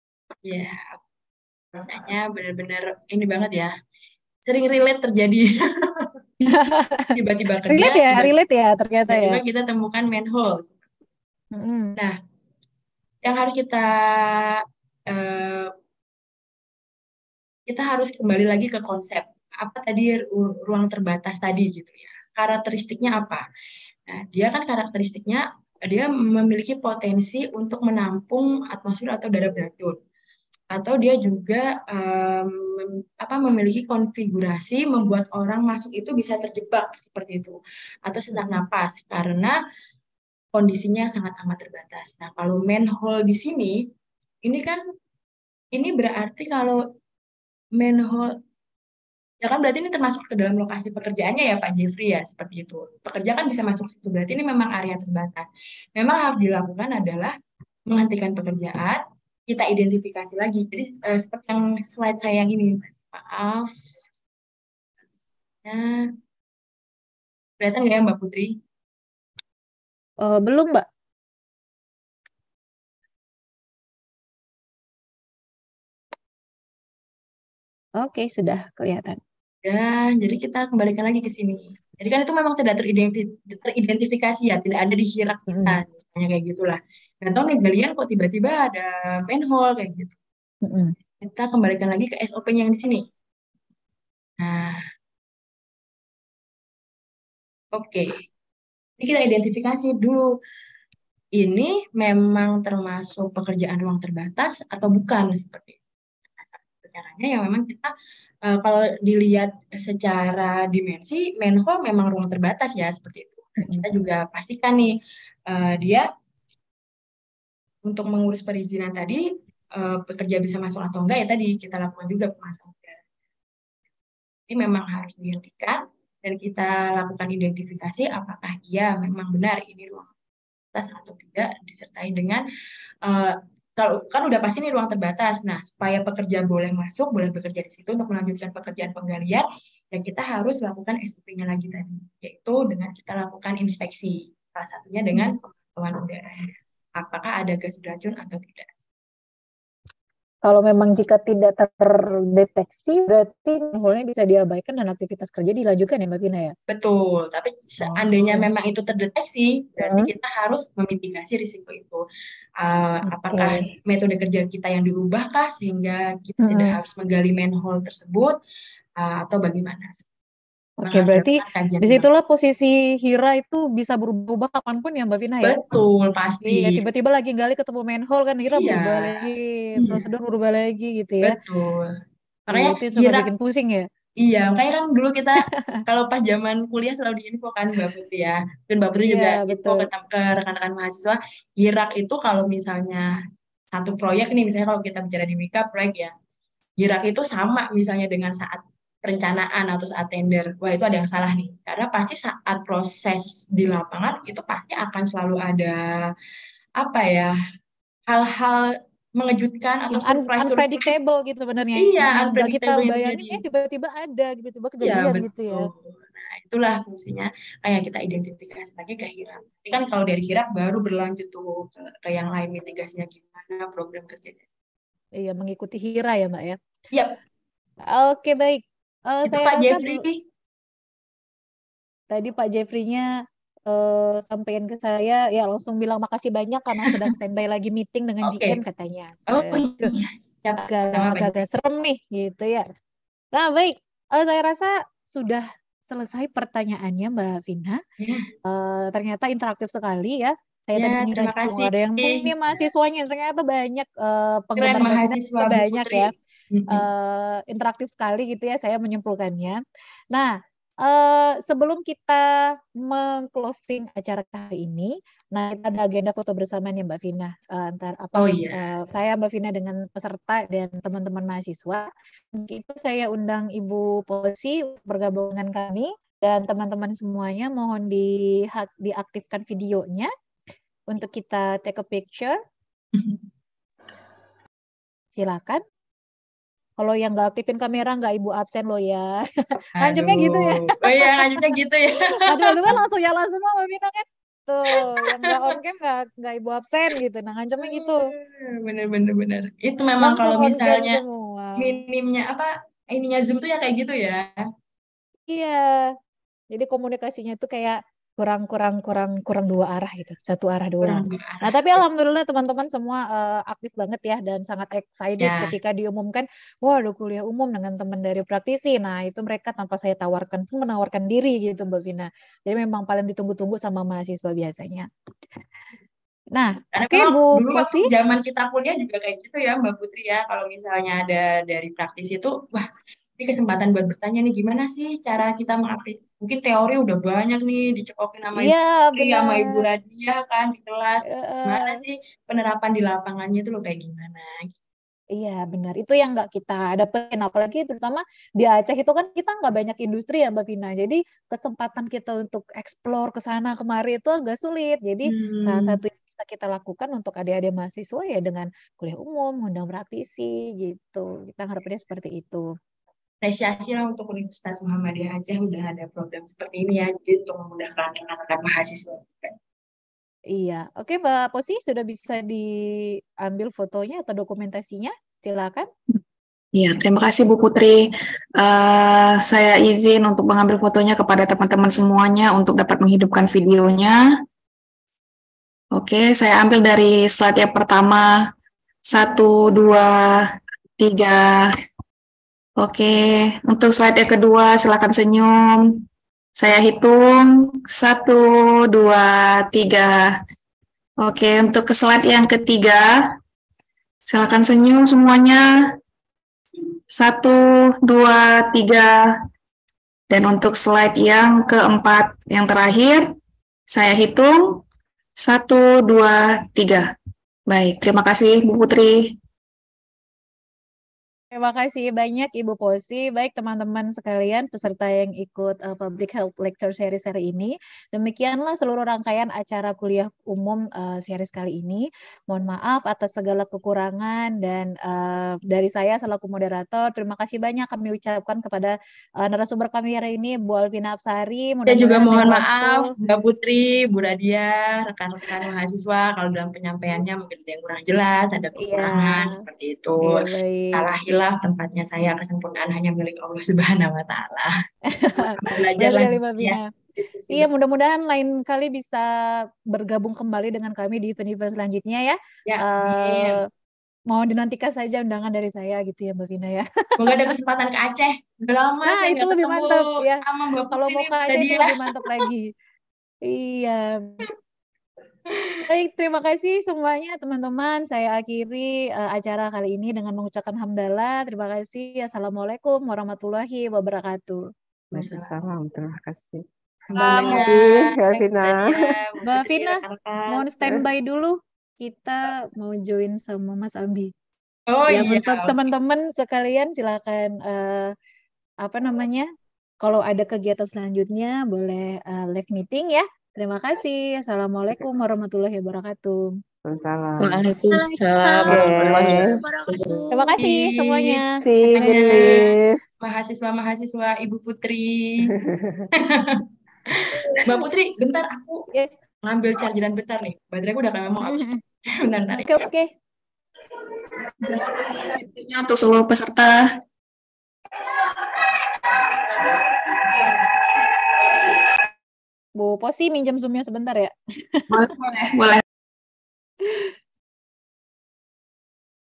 Ya, makanya benar-benar ini banget ya. Sering relate terjadi. Tiba-tiba kerja. Relate ya, relate ya ternyata tiba -tiba ya. kita temukan manhole. Mm -hmm. Nah, yang harus kita Eh, kita harus kembali lagi ke konsep apa tadi ruang terbatas tadi gitu ya. Karakteristiknya apa? Nah dia kan karakteristiknya dia memiliki potensi untuk menampung atmosfer atau darah beracun atau dia juga um, apa memiliki konfigurasi membuat orang masuk itu bisa terjebak seperti itu. Atau sesak napas karena kondisinya sangat amat terbatas. Nah, kalau manhole di sini ini kan ini berarti kalau manhole Ya kan berarti ini termasuk ke dalam lokasi pekerjaannya ya Pak Jeffrey ya, seperti itu. Pekerja kan bisa masuk situ, berarti ini memang area terbatas. Memang harus dilakukan adalah menghentikan pekerjaan, kita identifikasi lagi. Jadi eh, seperti yang slide saya yang ini, maaf. Kelihatan nggak ya Mbak Putri? Uh, belum Mbak. Oke, sudah kelihatan. Dan jadi kita kembalikan lagi ke sini. Jadi kan itu memang tidak teridentifikasi ya, tidak ada di hierarki kita, hmm. misalnya kayak gitulah. Gak tahu nih galian kok tiba-tiba ada manhole kayak gitu. Hmm. Kita kembalikan lagi ke SOP-nya yang di sini. Nah, oke. Okay. Ini kita identifikasi dulu. Ini memang termasuk pekerjaan ruang terbatas atau bukan seperti caranya yang memang kita uh, kalau dilihat secara dimensi, Menho memang ruang terbatas ya seperti itu. kita juga pastikan nih uh, dia untuk mengurus perizinan tadi uh, pekerja bisa masuk atau enggak ya tadi kita lakukan juga pemantauan. Ini memang harus dihentikan dan kita lakukan identifikasi apakah ia memang benar ini ruang terbatas atau tidak disertai dengan uh, kalau kan udah pasti nih ruang terbatas. Nah, supaya pekerja boleh masuk, boleh bekerja di situ untuk melanjutkan pekerjaan penggalian, dan kita harus lakukan SOP-nya lagi tadi, yaitu dengan kita lakukan inspeksi. Salah satunya dengan pemantauan udara. Apakah ada gas beracun atau tidak. Kalau memang jika tidak terdeteksi, berarti hole bisa diabaikan dan aktivitas kerja dilanjutkan ya Mbak Vina ya? Betul, tapi seandainya oh. memang itu terdeteksi, berarti hmm. kita harus memitigasi risiko itu. Uh, okay. Apakah metode kerja kita yang dirubahkah sehingga kita hmm. tidak harus menggali manhole tersebut, uh, atau bagaimana? Oke, okay, berarti di situlah posisi Hira itu bisa berubah kapan pun ya Mbak Vina ya? Betul, pasti. Iya, tiba-tiba lagi gali ketemu manhole kan Hira iya. berubah lagi, iya. prosedur berubah lagi gitu ya. Betul. Makanya itu Hira, bikin pusing ya? Iya, makanya kan dulu kita kalau pas zaman kuliah selalu diinfo kan Mbak Putri ya. Dan Mbak Putri iya, juga info ke, ke rekan-rekan mahasiswa, Hirak itu kalau misalnya satu proyek nih, misalnya kalau kita bicara di Wika proyek ya, Hirak itu sama misalnya dengan saat perencanaan atau saat tender, wah itu ada yang salah nih. Karena pasti saat proses di lapangan itu pasti akan selalu ada apa ya hal-hal mengejutkan atau surprise unpredictable surprise. gitu sebenarnya. Iya, unpredictable. Kita bayangin ya tiba-tiba ada, tiba-tiba kejadian ya, gitu ya. Nah, itulah fungsinya kayak kita identifikasi lagi ke hirap. Ini kan kalau dari hirap baru berlanjut tuh ke, ke yang lain mitigasinya gimana, program kerjanya. Iya, mengikuti hira ya, Mbak ya. Iya. Oke, baik. Uh, itu saya Pak Jeffrey. Tadi Pak Jeffrey-nya uh, sampaikan ke saya ya langsung bilang makasih banyak karena sedang standby lagi meeting dengan okay. GM katanya. Oh iya, agak-agak serem nih gitu ya. Nah baik, uh, saya rasa sudah selesai pertanyaannya Mbak Vina. Yeah. Ya. Uh, ternyata interaktif sekali ya. Saya ya, tadi mengira ada yang ini mahasiswanya ternyata banyak uh, penggemar mahasiswa banyak ya uh, interaktif sekali gitu ya saya menyimpulkannya. Nah, uh, sebelum kita mengclosing acara kali ini, nah kita ada agenda foto bersama nih Mbak Vina uh, antar apa oh, iya. uh, saya Mbak Vina dengan peserta dan teman-teman mahasiswa. Itu saya undang Ibu Polisi bergabung dengan kami dan teman-teman semuanya mohon di diaktifkan videonya untuk kita take a picture. Silakan. Kalau yang nggak aktifin kamera nggak ibu absen lo ya. ngancemnya gitu ya. oh iya ngancemnya gitu ya. Ngancem itu kan langsung nyala semua Mbak Mina kan. Tuh, yang nggak on cam nggak nggak ibu absen gitu. Nah ngancemnya gitu. Bener bener bener. Itu memang kalau misalnya minimnya apa ininya zoom tuh ya kayak gitu ya. Iya. Jadi komunikasinya itu kayak kurang kurang kurang kurang dua arah gitu satu arah dua arah. Nah tapi alhamdulillah teman-teman semua uh, aktif banget ya dan sangat excited yeah. ketika diumumkan wah ada kuliah umum dengan teman dari praktisi. Nah itu mereka tanpa saya tawarkan pun menawarkan diri gitu Mbak Vina. Jadi memang paling ditunggu-tunggu sama mahasiswa biasanya. Nah, Karena oke Bu dulu zaman kita kuliah juga kayak gitu ya Mbak Putri ya. Kalau misalnya ada dari praktis itu, wah ini kesempatan buat bertanya nih gimana sih cara kita mengaplikasi. Mungkin teori udah banyak nih dicekokin sama Iya, Ibu sama Ibu. Radia kan di kelas. Heeh. sih penerapan di lapangannya itu loh kayak gimana? Iya benar, itu yang nggak kita dapetin, apalagi terutama di Aceh itu kan kita nggak banyak industri ya Mbak Vina, jadi kesempatan kita untuk explore ke sana kemari itu agak sulit. Jadi salah Hmm. satu yang bisa kita lakukan untuk adik-adik mahasiswa ya dengan kuliah umum, undang praktisi gitu. Kita harapnya seperti itu. Apresiasi lah untuk Universitas Muhammadiyah Aceh udah ada program seperti ini ya, jadi untuk memudahkan rekan-rekan mahasiswa. Iya, oke Mbak Posi sudah bisa diambil fotonya atau dokumentasinya? Silakan. Iya, terima kasih Bu Putri. Uh, saya izin untuk mengambil fotonya kepada teman-teman semuanya untuk dapat menghidupkan videonya. Oke, saya ambil dari slide yang pertama. Satu, dua, tiga. Oke, untuk slide yang kedua silakan senyum. Saya hitung. Satu, dua, tiga. Oke, untuk ke slide yang ketiga, silakan senyum semuanya. Satu, dua, tiga. Dan untuk slide yang keempat, yang terakhir, saya hitung. Satu, dua, tiga. Baik, terima kasih Bu Putri. Terima kasih banyak Ibu Posi. Baik teman-teman sekalian peserta yang ikut uh, Public Health Lecture Series hari ini. Demikianlah seluruh rangkaian acara kuliah umum uh, series kali ini. Mohon maaf atas segala kekurangan dan uh, dari saya selaku moderator terima kasih banyak kami ucapkan kepada uh, narasumber kami hari ini Bu Alvina Absari. Saya juga mohon maaf Mbak Putri, Bu Radia, rekan-rekan mahasiswa kalau dalam penyampaiannya mungkin ada yang kurang jelas, ada kekurangan Iya. seperti itu. Iya. Salah hilaf tempatnya saya kesempurnaan hanya milik Allah Subhanahu wa taala. Belajar Benar sekali, lagi Mbak ya. Iya, mudah-mudahan lain kali bisa bergabung kembali dengan kami di event-event selanjutnya ya. Ya, amin. mohon dinantikan saja undangan dari saya gitu ya Mbak Vina ya. Semoga ada kesempatan ke Aceh. Udah lama Nah, saya itu lebih mantap ya. Kalau mau ke Aceh itu lebih mantap lagi. Iya. Baik, terima kasih semuanya teman-teman. Saya akhiri eh, acara kali ini dengan mengucapkan hamdalah. Terima kasih. Assalamualaikum warahmatullahi wabarakatuh. Waalaikumsalam. Terima kasih. Mbak Terima Vina, kasih, Mbak Vina. Mbak Vina, mohon standby dulu. Kita mau join sama Mas Ambi. Oh ya, iya, untuk teman-teman sekalian silakan eh, apa namanya? Kalau ada kegiatan selanjutnya boleh eh, live meeting ya. Terima kasih. Assalamualaikum warahmatullahi wabarakatuh. Waalaikumsalam. Terima kasih semuanya. Genif. mahasiswa-mahasiswa Ibu Putri. Mbak Putri, bentar aku Yes. ngambil chargeran bentar nih. Bateraiku udah kayak mau habis. bentar, bentar. Oke, oke. Untuk seluruh peserta, Bu Posi minjem Zoom-nya sebentar ya. boleh, boleh, boleh.